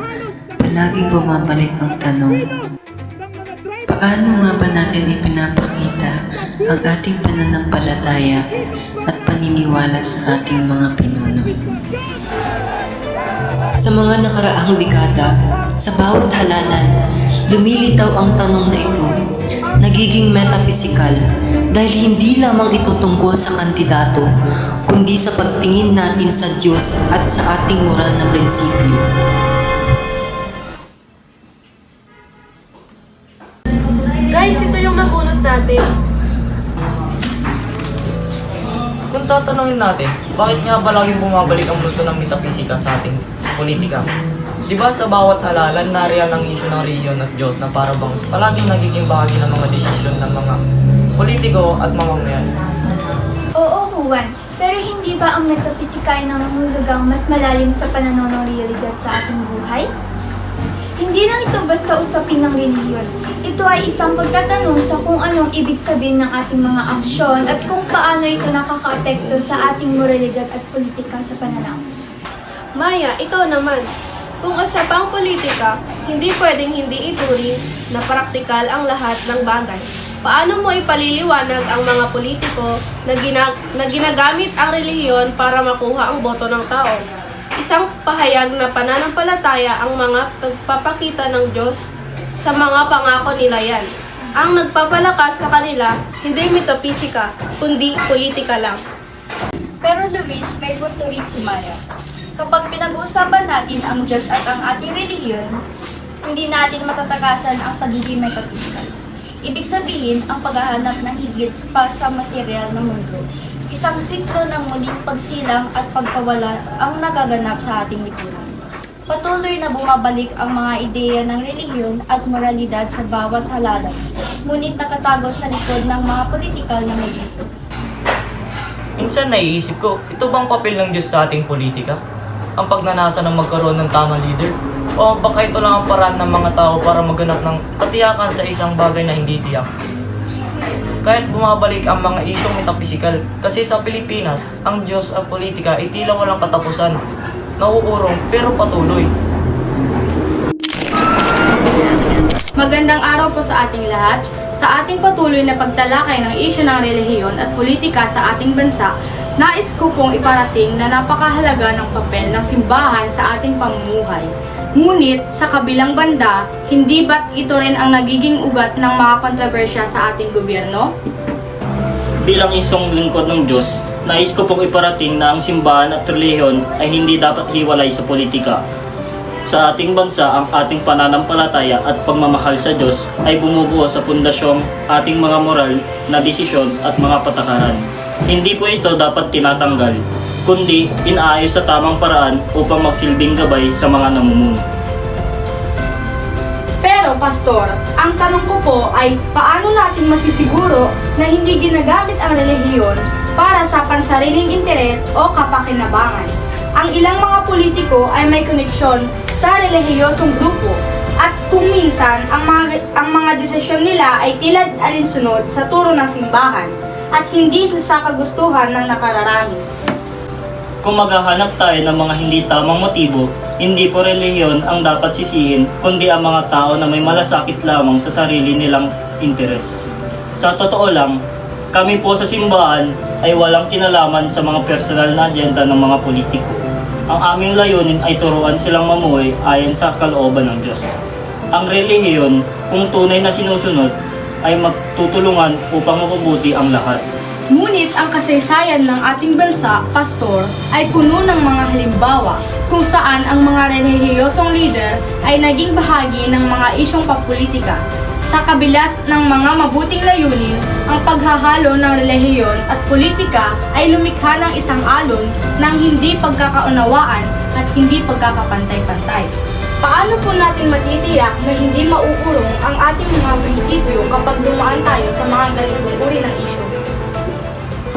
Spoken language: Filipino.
palaging bumabalik ang tanong, paano nga ba natin ipinapakita ang ating pananampalataya at paniniwala sa ating mga pinuno? Sa mga nakaraang dekada, sa bawat halalan, lumilitaw ang tanong na ito, nagiging metapisikal dahil hindi lamang ito tungkol sa kandidato, kundi sa pagtingin natin sa Diyos at sa ating moral na prinsipyo. Guys, ito yung nabunot natin. Tatanungin natin, bakit nga ba laging bumabalik ang multo ng metaphisika sa ating politika? Di ba sa bawat halalan, nariyan ang isyu ng reliyon at Diyos na para bang palaging nagiging bahagi ng mga desisyon ng mga politiko at mamamayan? Oo, Juan. Pero hindi ba ang metapisika ay nangangulugang mas malalim sa pananaw ng realidad sa ating buhay? Hindi lang ito basta usapin ng reliyon. Ito ay isang pagtatanong sa kung anong ibig sabihin ng ating mga aksyon at kung paano ito nakakaapekto sa ating moralidad at politika sa pananaw. Maya, ikaw naman. Kung usapang politika, hindi pwedeng hindi ituring na praktikal ang lahat ng bagay. Paano mo ipaliliwanag ang mga politiko na, gina- na ginagamit ang relihiyon para makuha ang boto ng tao? Isang pahayag na pananampalataya ang mga nagpapakita ng Diyos sa mga pangako nila yan. Ang nagpapalakas sa kanila, hindi metaphisika, kundi politika lang. Pero Luis, may punto rin si Maya. Kapag pinag-uusapan natin ang Diyos at ang ating relihiyon, hindi natin matatakasan ang pagiging metaphysical. Ibig sabihin, ang paghahanap ng higit pa sa material ng mundo. Isang siklo ng muling pagsilang at pagkawala ang nagaganap sa ating lipunan. Patuloy na bumabalik ang mga ideya ng relihiyon at moralidad sa bawat halalan, ngunit nakatago sa likod ng mga politikal na movement. Minsan naiisip ko, ito bang papel ng Diyos sa ating politika? Ang pagnanasa ng magkaroon ng tamang leader? O baka ito lang ang paraan ng mga tao para maganap ng katiyakan sa isang bagay na hindi tiyak? Kahit bumabalik ang mga isyong metapisikal, kasi sa Pilipinas, ang Diyos at politika ay tila walang katapusan. Nauurong pero patuloy. Magandang araw po sa ating lahat. Sa ating patuloy na pagtalakay ng isyu ng relihiyon at politika sa ating bansa, nais ko pong iparating na napakahalaga ng papel ng simbahan sa ating pamumuhay. Ngunit sa kabilang banda, hindi ba't ito rin ang nagiging ugat ng mga kontrobersya sa ating gobyerno? Bilang isang lingkod ng Diyos, nais ko pong iparating na ang simbahan at relihiyon ay hindi dapat hiwalay sa politika. Sa ating bansa, ang ating pananampalataya at pagmamahal sa Diyos ay bumubuo sa pundasyong ating mga moral na desisyon at mga patakaran. Hindi po ito dapat tinatanggal, kundi inaayos sa tamang paraan upang magsilbing gabay sa mga namumuno. Pero, Pastor, ang tanong ko po ay paano natin masisiguro na hindi ginagamit ang relihiyon para sa pansariling interes o kapakinabangan? Ang ilang mga politiko ay may koneksyon sa relihiyosong grupo at kung minsan ang mga, ang mga desisyon nila ay tila alinsunod sa turo ng simbahan at hindi sa kagustuhan ng nakararami. Kung maghahanap tayo ng mga hindi tamang motibo, hindi po relihiyon ang dapat sisihin, kundi ang mga tao na may malasakit lamang sa sarili nilang interes. Sa totoo lang, kami po sa simbahan ay walang kinalaman sa mga personal na agenda ng mga politiko. Ang aming layunin ay turuan silang mamuhay ayon sa kalooban ng Diyos. Ang relihiyon, kung tunay na sinusunod, ay magtutulungan upang mapabuti ang lahat. Ngunit ang kasaysayan ng ating bansa, pastor, ay puno ng mga halimbawa kung saan ang mga relihiyosong leader ay naging bahagi ng mga isyong papolitika. Sa kabilas ng mga mabuting layunin, ang paghahalo ng relihiyon at politika ay lumikha ng isang alon ng hindi pagkakaunawaan at hindi pagkakapantay-pantay. Paano po natin matitiyak na hindi mauurong ang ating mga prinsipyo kapag dumaan tayo sa mga ganitong